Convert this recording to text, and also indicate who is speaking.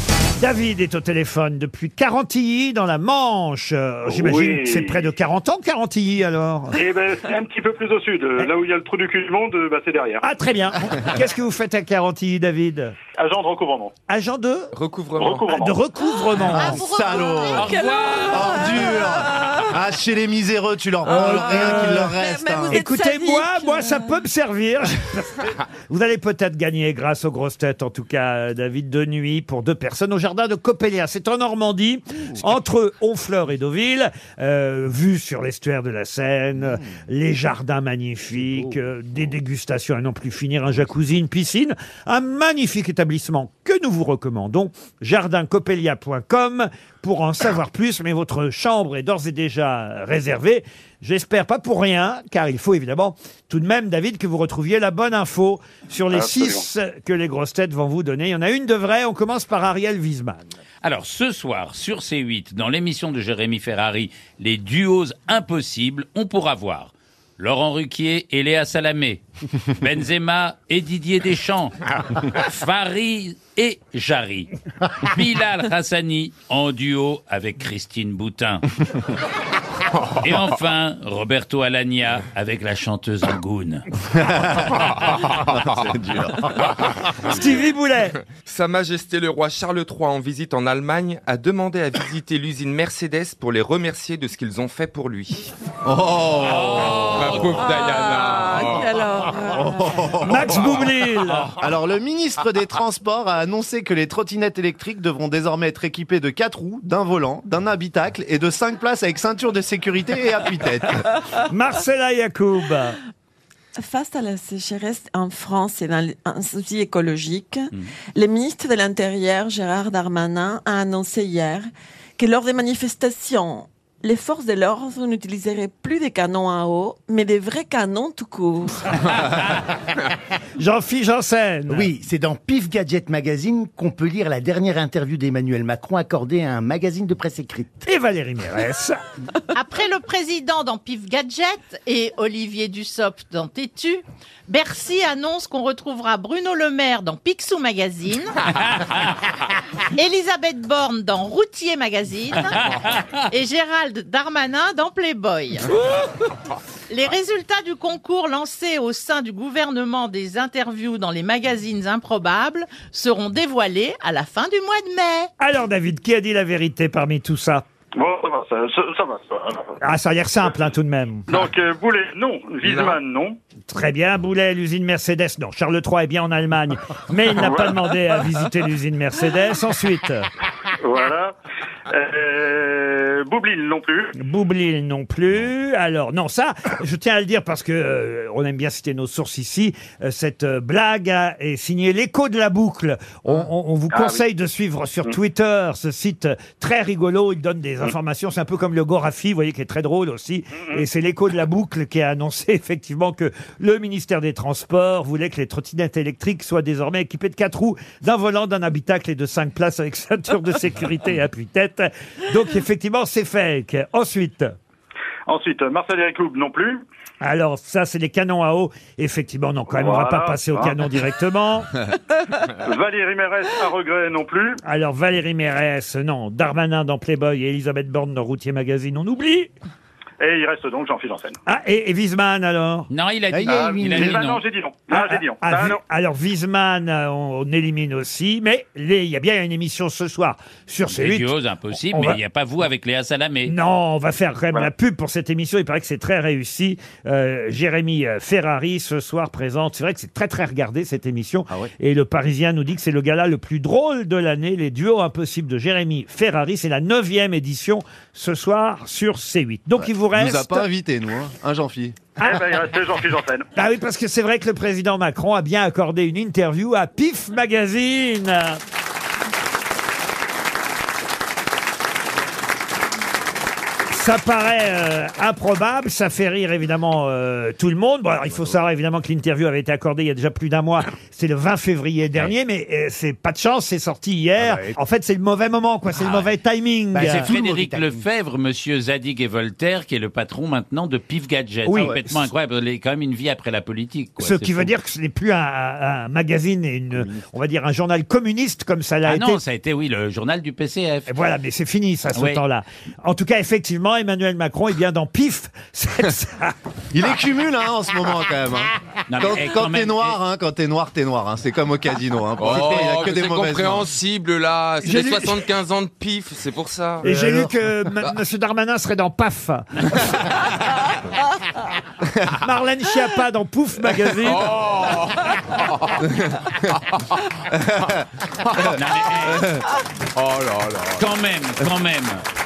Speaker 1: David est au téléphone depuis Carantilly, dans la Manche. Euh, J'imagine
Speaker 2: Oui.
Speaker 1: que c'est près de 40 ans, Carantilly, alors
Speaker 2: Eh ben, c'est un petit peu plus au sud. Là où il y a le trou du cul du monde, bah, c'est derrière.
Speaker 1: Ah, très bien. Qu'est-ce que vous faites à Carantilly, David?
Speaker 2: Agent de recouvrement.
Speaker 1: Agent de
Speaker 3: Recouvrement.
Speaker 2: Recouvrement.
Speaker 1: De recouvrement.
Speaker 4: Salaud Ordure Ah, chez les miséreux, tu leur prends rien qu'il leur reste. hein.
Speaker 1: Écoutez, moi, moi, ça peut me servir. Vous allez peut-être gagner, grâce aux grosses têtes, en tout cas, David, de nuit pour deux personnes au jardin de Coppelia. C'est en Normandie, entre Honfleur et Deauville, euh, vue sur l'estuaire de la Seine, les jardins magnifiques, euh, des dégustations à non plus finir, un jacuzzi, une piscine, un magnifique établissement que nous vous recommandons, jardincoppelia.com pour en savoir plus, mais votre chambre est d'ores et déjà réservée. J'espère pas pour rien, car il faut évidemment tout de même, David, que vous retrouviez la bonne info sur les
Speaker 2: Absolument.
Speaker 1: six que les grosses têtes vont vous donner. Il y en a une de vraie, on commence par Ariel Wiesman.
Speaker 5: Alors ce soir sur C8, dans l'émission de Jérémy Ferrari, les duos impossibles, on pourra voir Laurent Ruquier et Léa Salamé, Benzema et Didier Deschamps, Farid et Jarry, Bilal Hassani en duo avec Christine Boutin. Et enfin, Roberto Alagna avec la chanteuse Angoune.
Speaker 4: C'est dur.
Speaker 1: Stevie Boulet.
Speaker 3: Sa Majesté le roi Charles III en visite en Allemagne a demandé à visiter l'usine Mercedes pour les remercier de ce qu'ils ont fait pour lui.
Speaker 4: Oh
Speaker 3: Ma pauvre Diana.
Speaker 6: quelle horreur.
Speaker 1: Max Boublil.
Speaker 4: Alors, le ministre des Transports a annoncé que les trottinettes électriques devront désormais être équipées de 4 roues, d'un volant, d'un habitacle et de 5 places avec ceinture de sécurité et appui-tête.
Speaker 1: Marcella Yacoub.
Speaker 6: Face à la sécheresse en France et dans un souci écologique, le ministre de l'Intérieur, Gérard Darmanin, a annoncé hier que lors des manifestations, les forces de l'ordre n'utiliseraient plus des canons à eau, mais des vrais canons tout court.
Speaker 1: Jean-Philippe Janssen.
Speaker 7: Oui, c'est dans Pif Gadget Magazine qu'on peut lire la dernière interview d'Emmanuel Macron accordée à un magazine de presse écrite.
Speaker 1: Et Valérie Mérès.
Speaker 8: Après le président dans Pif Gadget et Olivier Dussopt dans Tétu, Bercy annonce qu'on retrouvera Bruno Le Maire dans Picsou Magazine, Elisabeth Borne dans Routier Magazine et Gérald Darmanin dans Playboy. Les résultats du concours lancé au sein du gouvernement des interviews dans les magazines improbables seront dévoilés à la fin du mois de mai.
Speaker 1: Alors David, qui a dit la vérité parmi tout ça?
Speaker 2: Bon, ça va, ça, ça, ça va. ça va.
Speaker 1: Ah, ça a l'air simple hein, tout de même.
Speaker 2: Donc, euh, Boulet, non. Wiesmann, non.
Speaker 1: Très bien, Boulet, l'usine Mercedes. Non, Charles III est bien en Allemagne, mais il n'a pas demandé à visiter l'usine Mercedes. Ensuite,
Speaker 2: Voilà. Euh, Boublil, non plus.
Speaker 1: Boublil non plus. Alors, non, ça, je tiens à le dire parce que euh, on aime bien citer nos sources ici. Euh, cette euh, blague a- est signée l'écho de la boucle. On, on- on vous
Speaker 2: Ah,
Speaker 1: conseille de suivre sur Twitter ce site très rigolo. Il donne des informations. C'est un peu comme le Gorafi, vous voyez, qui est très drôle aussi. Et c'est l'écho de la boucle qui a annoncé effectivement que le ministère des Transports voulait que les trottinettes électriques soient désormais équipées de quatre roues, d'un volant, d'un habitacle et de cinq places avec ceinture de sécurité et appui-tête. Donc effectivement, c'est fake. Ensuite.
Speaker 2: Ensuite, euh, Marcel Yacoub, non plus.
Speaker 1: Alors ça, c'est les canons à eau. Effectivement, non, quand même, on va
Speaker 2: Voilà.
Speaker 1: pas passer au
Speaker 2: Ah.
Speaker 1: canon directement.
Speaker 2: Valérie Mérès, à regret, non plus.
Speaker 1: Alors Valérie Mérès, non. Darmanin dans Playboy et Elisabeth Borne dans Routier Magazine, on oublie.
Speaker 2: Et il reste donc Jean-Philippe Janssen.
Speaker 1: Ah, et, et Wiesmann alors
Speaker 5: Non, il a dit,
Speaker 7: Ah,
Speaker 5: il a dit
Speaker 2: ben
Speaker 5: non.
Speaker 2: non, j'ai dit non. Non, j'ai dit non.
Speaker 1: ah,
Speaker 2: Ah,
Speaker 1: Vi-
Speaker 2: non.
Speaker 1: alors Wiesmann, euh, on, on élimine aussi, mais les- il y a bien une émission ce soir sur
Speaker 5: Les
Speaker 1: C8.
Speaker 5: duos impossibles,
Speaker 1: On
Speaker 5: mais
Speaker 1: va-
Speaker 5: il n'y a pas vous avec Léa Salamé.
Speaker 1: Non, on va faire quand même
Speaker 2: Voilà.
Speaker 1: la pub pour cette émission. Il paraît que c'est très réussi. Euh, Jérémy euh, Ferrari ce soir présente. C'est vrai que c'est très très regardé cette émission.
Speaker 4: Ah ouais.
Speaker 1: Et le Parisien nous dit que c'est le gala le plus drôle de l'année. Les duos impossibles de Jérémy Ferrari. C'est la neuvième édition ce soir sur C8. Donc il vous
Speaker 4: Il nous a
Speaker 1: reste.
Speaker 4: pas invités, nous, hein, hein Jean-Phi
Speaker 2: Eh ben, il reste Jean-Philippe Janssen.
Speaker 1: Ah oui, parce que c'est vrai que le président Macron a bien accordé une interview à Pif Magazine. Ça paraît euh, improbable, ça fait rire évidemment euh, tout le monde. Bon, alors, il faut savoir évidemment que l'interview avait été accordée il y a déjà plus d'un mois. C'est le 20 février dernier, mais euh, c'est pas de chance, c'est sorti hier. En fait, c'est le mauvais moment, quoi. C'est le mauvais timing.
Speaker 5: Bah, c'est Frédéric Lefebvre, monsieur Zadig et Voltaire, qui est le patron maintenant de Pif Gadget.
Speaker 1: Oui.
Speaker 5: C'est complètement incroyable. Il a quand même une vie après la politique. quoi.
Speaker 1: Ce
Speaker 5: C'est
Speaker 1: qui
Speaker 5: fou.
Speaker 1: veut dire que ce n'est plus un, un magazine et une, on va dire un journal communiste comme ça l'a
Speaker 5: Ah
Speaker 1: été.
Speaker 5: non, ça a été, oui, le journal du PCF.
Speaker 1: Et voilà, mais c'est fini, ça, ce
Speaker 5: Oui.
Speaker 1: temps-là. En tout cas, effectivement, Emmanuel Macron est bien dans pif. C'est ça.
Speaker 4: Il est cumul hein, en ce moment quand même. hein.
Speaker 5: Non, mais,
Speaker 4: Quand,
Speaker 5: eh,
Speaker 4: quand
Speaker 5: quand
Speaker 4: t'es
Speaker 5: même,
Speaker 4: noir, hein, quand t'es noir, t'es noir. hein. C'est comme au casino. Hein. Pour
Speaker 3: Oh,
Speaker 4: l'instant, il y a que
Speaker 3: mais
Speaker 4: des
Speaker 3: c'est
Speaker 4: mauvaises
Speaker 3: compréhensible là. C'est
Speaker 1: J'ai
Speaker 3: les
Speaker 1: lu-
Speaker 3: 75 ans de pif, c'est pour ça.
Speaker 1: Et j'ai lu que M. Monsieur Darmanin serait dans PAF. Marlène Schiappa dans Pouf Magazine.
Speaker 5: Non, mais, eh,
Speaker 3: Oh là là.
Speaker 5: quand même, quand même.